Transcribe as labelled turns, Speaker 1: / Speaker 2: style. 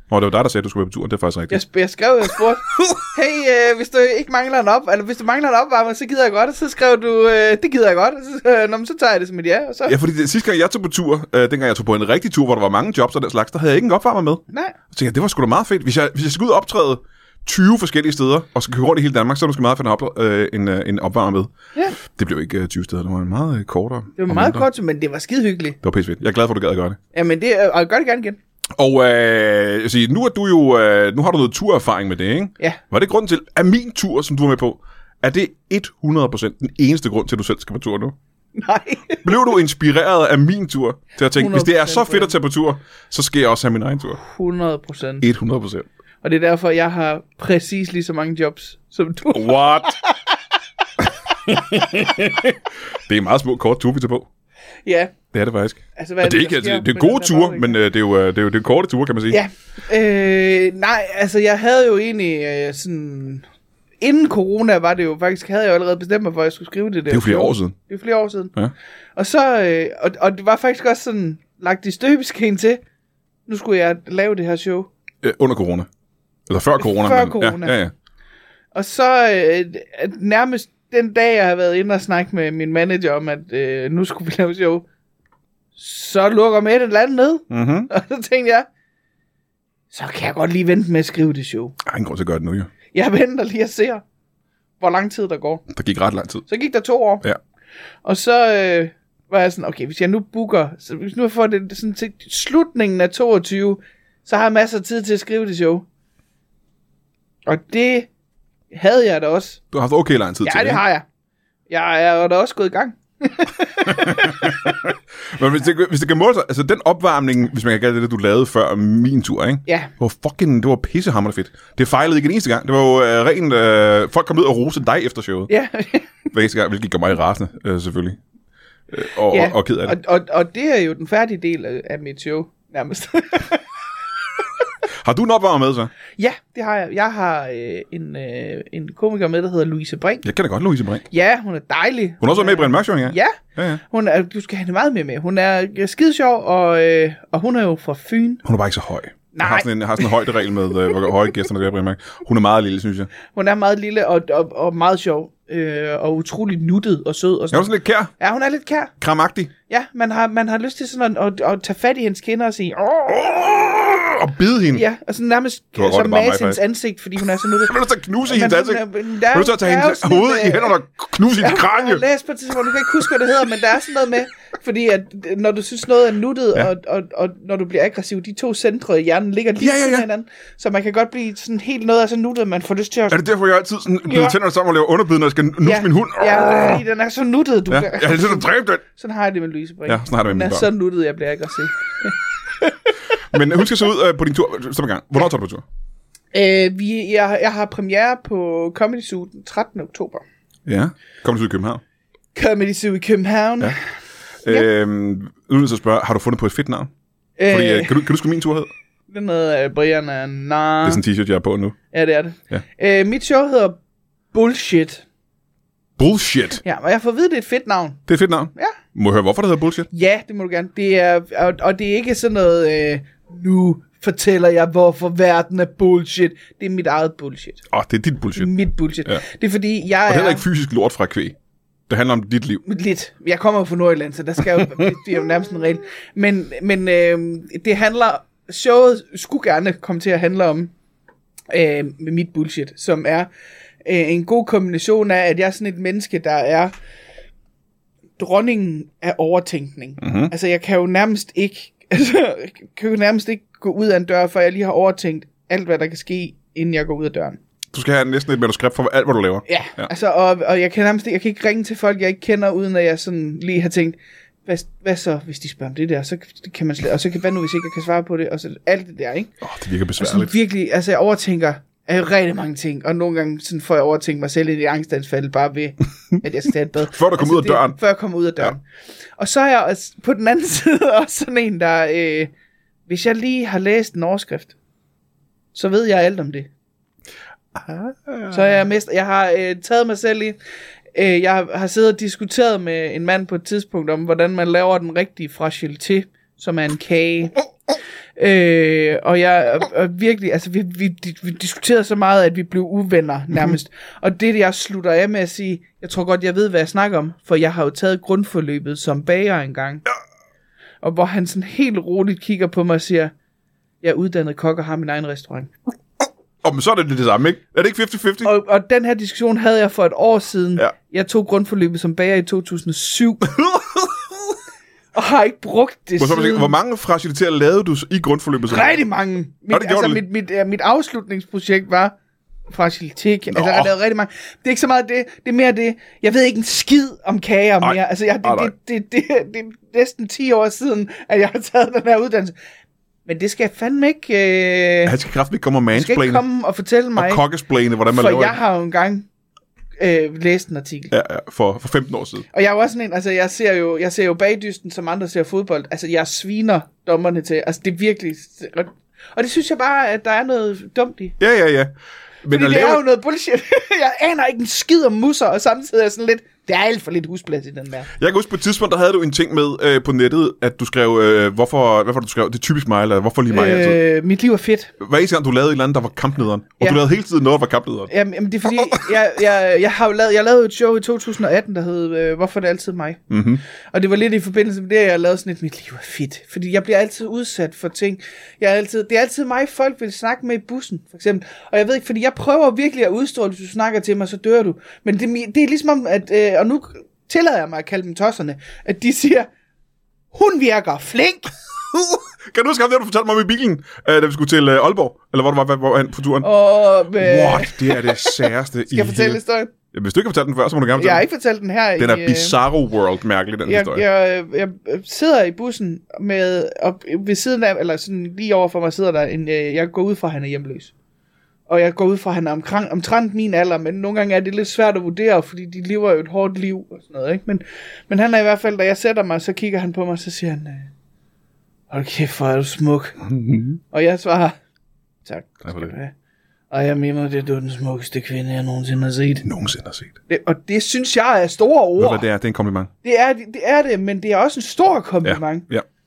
Speaker 1: Nå, det var dig, der sagde, at du skulle med på turen. Det er faktisk rigtigt.
Speaker 2: Jeg, sp- jeg skrev, jeg spurgte, hey, øh, hvis du ikke mangler en op, eller hvis du mangler en opvarmer, så gider jeg godt, og så skrev du, øh, det gider jeg godt, og så, øh, nå, men så tager jeg det som et ja, og så,
Speaker 1: Ja, fordi det, sidste gang jeg tog på tur, øh, dengang jeg tog på en rigtig tur, hvor der var mange jobs og den slags, der havde jeg ikke en opvarmer med.
Speaker 2: nej,
Speaker 1: Så tænkte jeg, det var sgu da meget fedt. Hvis jeg, hvis jeg skal ud og optræde 20 forskellige steder, og skal køre rundt i hele Danmark, så er det måske meget fedt at have opdra- øh, en, øh, en opvarmer med.
Speaker 2: ja,
Speaker 1: Det blev ikke øh, 20 steder, det var en meget øh, kortere.
Speaker 2: det var
Speaker 1: og
Speaker 2: meget
Speaker 1: mindre.
Speaker 2: kort, men det var skide hyggeligt.
Speaker 1: Det var pissefedt. Jeg er glad for, at du gad at gøre det.
Speaker 2: Jamen, det, øh, og gør det gerne igen.
Speaker 1: Og øh, jeg siger, nu, er du jo, øh, nu har du noget turerfaring med det, ikke?
Speaker 2: Ja.
Speaker 1: Var det grunden til, at min tur, som du var med på, er det 100% den eneste grund til, at du selv skal på tur nu?
Speaker 2: Nej.
Speaker 1: Blev du inspireret af min tur til at tænke, hvis det er så
Speaker 2: 100%
Speaker 1: fedt at tage på tur, så skal jeg også have min egen tur?
Speaker 2: 100 procent.
Speaker 1: 100 procent.
Speaker 2: Og det er derfor, jeg har præcis lige så mange jobs, som du.
Speaker 1: What? det er meget små kort ture, vi tager på.
Speaker 2: Ja.
Speaker 1: Det er det faktisk.
Speaker 2: Altså,
Speaker 1: Og det er,
Speaker 2: der
Speaker 1: ikke,
Speaker 2: sker
Speaker 1: det, det er
Speaker 2: med
Speaker 1: gode
Speaker 2: den her
Speaker 1: ture,
Speaker 2: bagvæg?
Speaker 1: men øh, det, er jo, øh, det, er jo, det er korte ture, kan man sige.
Speaker 2: Ja, øh, nej, altså jeg havde jo egentlig øh, sådan... Inden corona var det jo faktisk, havde jeg jo allerede bestemt mig for, at jeg skulle skrive det der. Det
Speaker 1: er jo flere år siden.
Speaker 2: Det er flere år siden.
Speaker 1: Ja.
Speaker 2: Og så, øh, og, og det var faktisk også sådan, lagt i støbeskeen til, nu skulle jeg lave det her show.
Speaker 1: Øh, under corona. Eller før corona.
Speaker 2: Før
Speaker 1: men-
Speaker 2: corona.
Speaker 1: Ja, ja, ja.
Speaker 2: Og så øh, at nærmest den dag, jeg har været inde og snakke med min manager om, at øh, nu skulle vi lave show, så lukker med et eller andet ned.
Speaker 1: Mm-hmm.
Speaker 2: Og så tænkte jeg, så kan jeg godt lige vente med at skrive det show.
Speaker 1: Der er ingen grund til at gøre det nu, jo.
Speaker 2: Jeg venter lige og ser, hvor lang tid der går.
Speaker 1: Der gik ret lang tid.
Speaker 2: Så gik der to år.
Speaker 1: Ja.
Speaker 2: Og så øh, var jeg sådan, okay, hvis jeg nu booker, så hvis nu jeg får det sådan til slutningen af 22, så har jeg masser af tid til at skrive det show. Og det havde jeg da også.
Speaker 1: Du har haft okay lang tid til
Speaker 2: Ja, det
Speaker 1: ikke?
Speaker 2: har jeg. Jeg er jo da også gået i gang.
Speaker 1: Men hvis det, hvis det kan måle sig, altså den opvarmning, hvis man kan kalde det det, du lavede før min tur, ikke?
Speaker 2: Ja,
Speaker 1: Det var fucking, det var pissehammerende fedt. Det fejlede ikke en eneste gang. Det var jo øh, rent, øh, folk kom ned og rose dig efter showet.
Speaker 2: ja.
Speaker 1: Hver eneste gang, hvilket gør mig rasende, øh, selvfølgelig. Øh, og,
Speaker 2: ja.
Speaker 1: og, og ked af det.
Speaker 2: Og, og, og det er jo den færdige del af, af mit show, nærmest.
Speaker 1: Har du en opvarmer med så?
Speaker 2: ja, det har jeg. Jeg har øh, en, øh, en komiker med, der hedder Louise Brink.
Speaker 1: Jeg kender godt Louise Brink.
Speaker 2: Ja, hun er dejlig. Øh,
Speaker 1: Hun har også været med i Brian Mørk Show, ikke?
Speaker 2: Ja,
Speaker 1: ja, ja.
Speaker 2: hun er, du skal have hende meget mere med. Hun er øh, skide sjov, og, øh, og hun er jo fra Fyn.
Speaker 1: Hun er bare ikke så høj.
Speaker 2: Nej.
Speaker 1: Har sådan en, har sådan en højderegel med, øh, hvor høje gæsterne skal være i Brian Mørk. Hun er meget lille, synes jeg.
Speaker 2: Hun er meget lille og, og, og meget sjov, øh, og utrolig nuttet og sød. Og
Speaker 1: Er hun
Speaker 2: sådan.
Speaker 1: sådan lidt kær?
Speaker 2: Ja, hun er lidt kær.
Speaker 1: Kramagtig?
Speaker 2: Ja, man har, man har lyst til sådan at, at, at tage fat i hendes kinder og sige, åh,
Speaker 1: Åh, Og bide hende.
Speaker 2: ja, og sådan nærmest
Speaker 1: Du har
Speaker 2: så
Speaker 1: rørt bare mig,
Speaker 2: mase hendes
Speaker 1: faktisk.
Speaker 2: ansigt, fordi hun er så nuttet.
Speaker 1: Vil du så knuse i
Speaker 2: Men
Speaker 1: hendes
Speaker 2: hun
Speaker 1: ansigt?
Speaker 2: er- men der er
Speaker 1: Vil du
Speaker 2: jo-
Speaker 1: så tage
Speaker 2: der er
Speaker 1: hendes
Speaker 2: jo sådan
Speaker 1: hoved
Speaker 2: lidt,
Speaker 1: i
Speaker 2: øh,
Speaker 1: hænderne og knuse i kranje?
Speaker 2: Jeg har læst på et tidspunkt, du kan ikke huske, hvad det hedder, men der er sådan noget med, fordi at øh, når du synes, noget er nuttet, ja. og, og, og, når du bliver aggressiv, de to centre i hjernen ligger lige
Speaker 1: Ja, ja,
Speaker 2: ved siden af
Speaker 1: ja.
Speaker 2: hinanden, så man kan godt blive sådan helt noget af så nuttet, at man får lyst til at...
Speaker 1: Er det derfor, jeg altid sådan bider
Speaker 2: Ja.
Speaker 1: tænderne sammen og laver underbid, når jeg skal nusse min hund?
Speaker 2: Ja,
Speaker 1: Åh!
Speaker 2: fordi den er så nuttet, du
Speaker 1: Ja,
Speaker 2: ja.
Speaker 1: jeg har lyst til at dræbe den.
Speaker 2: Sådan har jeg det med Louise Brink.
Speaker 1: Ja, sådan har jeg det med mine
Speaker 2: Den er
Speaker 1: børn.
Speaker 2: så nuttet, jeg bliver aggressiv.
Speaker 1: Men hun skal så ud øh, på din tur. Stop en gang. Hvornår tager du på tur?
Speaker 2: Øh, vi, jeg, jeg har premiere på Comedy Zoo den 13. oktober.
Speaker 1: Ja. Kom du ud i København?
Speaker 2: Comedy Zoo i København.
Speaker 1: Ja. Øhm, uden at spørge, har du fundet på et fedt navn? Fordi, øh,
Speaker 2: Øh,
Speaker 1: kan, du, kan du huske, hvad min tur hed? Det
Speaker 2: den hedder øh, Brian er nar.
Speaker 1: er sådan en t-shirt, jeg er på nu.
Speaker 2: Ja, det er det.
Speaker 1: Ja.
Speaker 2: Øh, mit show hedder Bullshit.
Speaker 1: Bullshit.
Speaker 2: Ja, og jeg får at vide, det er et fedt navn.
Speaker 1: Det er et fedt navn.
Speaker 2: Ja.
Speaker 1: Må jeg høre, hvorfor det hedder bullshit?
Speaker 2: Ja, det må du gerne. Det er, og, og det er ikke sådan noget, øh, nu fortæller jeg, hvorfor verden er bullshit. Det er mit eget bullshit.
Speaker 1: Åh, oh, det er dit bullshit.
Speaker 2: Mit bullshit.
Speaker 1: Ja.
Speaker 2: Ja. Det er fordi, jeg
Speaker 1: Og
Speaker 2: er...
Speaker 1: heller ikke fysisk lort fra kvæg. Det handler om dit liv.
Speaker 2: Lidt. Jeg kommer jo fra Nordjylland, så der skal jo, det er jo nærmest en regel. Men, men øh, det handler, showet skulle gerne komme til at handle om øh, med mit bullshit, som er øh, en god kombination af, at jeg er sådan et menneske, der er dronningen af overtænkning. Mm-hmm. Altså, jeg kan jo nærmest ikke, altså, jeg kan jo nærmest ikke gå ud af en dør, for jeg lige har overtænkt alt, hvad der kan ske, inden jeg går ud af døren.
Speaker 1: Du skal have næsten et manuskript for alt, hvad du laver.
Speaker 2: Ja, ja. altså, og, og jeg kan nærmest ikke- jeg kan ikke ringe til folk, jeg ikke kender, uden at jeg sådan lige har tænkt, hvad, hvad så, hvis de spørger om det der, så kan man slet, og så kan, hvad nu, hvis ikke jeg kan svare på det, og så alt det der, ikke?
Speaker 1: Åh, oh, det virker
Speaker 2: Og sådan
Speaker 1: besværligt.
Speaker 2: virkelig, altså jeg overtænker øh, rigtig mange ting, og nogle gange sådan får jeg overtænkt mig selv ind i angstanfald, bare ved, at jeg skal tage et bad. Altså,
Speaker 1: Før du kom ud af
Speaker 2: det er-
Speaker 1: døren.
Speaker 2: Før jeg kom ud af døren. Ja. Og så er jeg også, på den anden side også sådan en, der, øh, hvis jeg lige har læst en overskrift, så ved jeg alt om det.
Speaker 1: Ah.
Speaker 2: Så er jeg mest, jeg har øh, taget mig selv i, øh, jeg har- har siddet og diskuteret med en mand på et tidspunkt om, hvordan man laver den rigtige fragilité, som er en kage. Øh, og jeg og, og virkelig, altså vi, vi, di- vi diskuterede så meget, at vi blev uvenner
Speaker 1: Mhm.
Speaker 2: nærmest. og det, jeg slutter af med at sige, jeg tror godt, jeg ved, hvad jeg snakker om, for jeg har jo taget grundforløbet som bager engang. Og hvor han sådan helt roligt kigger på mig og siger, jeg er uddannet kok og har min egen restaurant.
Speaker 1: Åh, men så er det det samme, ikke? Er det ikke 50-50?
Speaker 2: Og, og den her diskussion havde jeg for et år siden.
Speaker 1: Ja.
Speaker 2: Ja. Jeg tog grundforløbet som bager i 2007. og har ikke brugt det
Speaker 1: Hvor, så,
Speaker 2: siden.
Speaker 1: hvor mange fragiliteter lavede du i grundforløbet? så?
Speaker 2: Rigtig mange. Mit,
Speaker 1: Nå, det gjorde
Speaker 2: altså,
Speaker 1: du
Speaker 2: mit, mit, uh, mit afslutningsprojekt var, Fragilitik. Altså,
Speaker 1: Nå.
Speaker 2: jeg har lavet rigtig mange. Det er ikke så meget det. Det er mere det. Jeg ved ikke en skid om kager
Speaker 1: Nej.
Speaker 2: mere. Altså, jeg, det,
Speaker 1: Nej, nej.
Speaker 2: det, det, det, det, er næsten 10 år siden, at jeg har taget den her uddannelse. Men det skal jeg fandme ikke... Øh,
Speaker 1: Han skal kraftigt komme og
Speaker 2: du skal
Speaker 1: mansplane
Speaker 2: ikke komme og fortælle mig,
Speaker 1: og kokkesplane, hvordan man
Speaker 2: for
Speaker 1: laver
Speaker 2: jeg
Speaker 1: et-
Speaker 2: har jo engang øh, læst en artikel.
Speaker 1: ja, ja, for, for 15 år siden.
Speaker 2: Og jeg er jo også sådan en, altså jeg ser jo, jeg ser jo bagdysten, som andre ser fodbold. Altså jeg sviner dommerne til. Altså det er virkelig... Og det synes jeg bare, at der er noget dumt i.
Speaker 1: Ja, ja, ja. Men
Speaker 2: Fordi
Speaker 1: at
Speaker 2: det
Speaker 1: lave,
Speaker 2: er jo noget bullshit. jeg aner ikke en skid om musser, og samtidig er jeg sådan lidt, der er alt for lidt husplads i den der.
Speaker 1: Jeg kan huske på et tidspunkt, der havde du en ting med øh, på nettet, at du skrev, øh, hvorfor, hvad var det, du skrev, det er typisk mig, eller hvorfor lige mig øh... altid.
Speaker 2: Øh, mit liv er fedt.
Speaker 1: Hver eneste gang, du lavede et eller andet, der var kampnederen, og
Speaker 2: Ja.
Speaker 1: du lavede hele tiden noget, der var kampnederen.
Speaker 2: Jamen, jamen det er fordi, jeg, jeg, jeg har jo lavet, jeg lavede et show i 2018, der hed øh, Hvorfor er det altid mig?
Speaker 1: Mhm.
Speaker 2: Og det var lidt i forbindelse med det, at jeg lavede sådan et, mit liv er fedt. Fordi jeg bliver altid udsat for ting. Jeg er altid, det er altid mig, folk vil snakke med i bussen, for eksempel. Og jeg ved ikke, fordi jeg prøver virkelig at udstråle, hvis du snakker til mig, så dør du. Men det, er mi- det er ligesom om, at, øh, og nu tillader jeg mig at kalde dem tosserne, at de siger, hun virker flink.
Speaker 1: Uh, kan du huske ham, det du fortalte mig om i bilen, øh, da vi skulle til øh, Aalborg? Eller hvor du var, hvor var han på turen? Oh,
Speaker 2: Og, øh,
Speaker 1: What? Det er det særeste i
Speaker 2: Skal jeg fortælle
Speaker 1: hele...
Speaker 2: historien?
Speaker 1: Ja, Hvis du ikke har fortalt den før, så må du gerne
Speaker 2: Jeg
Speaker 1: fortælle
Speaker 2: har ikke fortalt den her.
Speaker 1: den. Den
Speaker 2: i,
Speaker 1: er
Speaker 2: øh,
Speaker 1: bizarro world mærkelig, den
Speaker 2: jeg,
Speaker 1: historie.
Speaker 2: jeg, jeg sidder i bussen med, og ved siden af, eller sådan lige over for mig sidder der en, øh, jeg går ud fra, at han er hjemløs. Og jeg går ud fra, at han er omkring, omtrent min alder, men nogle gange er det lidt svært at vurdere, fordi de lever jo et hårdt liv og sådan noget, ikke? Men, men han er i hvert fald, da jeg sætter mig, så kigger han på mig, så siger han, øh, hold kæft, hvor er du smuk. og jeg svarer, tak.
Speaker 1: Tak for det.
Speaker 2: skal du have." Og jeg mener, det er den smukkeste kvinde, jeg nogensinde har set.
Speaker 1: Nogensinde har set.
Speaker 2: Det, og det synes jeg er store ord.
Speaker 1: Ved du, hvad det er? Det er en kompliment.
Speaker 2: Det er, det er det, men det er også en stor kompliment. Ja.
Speaker 1: ja. Mhm.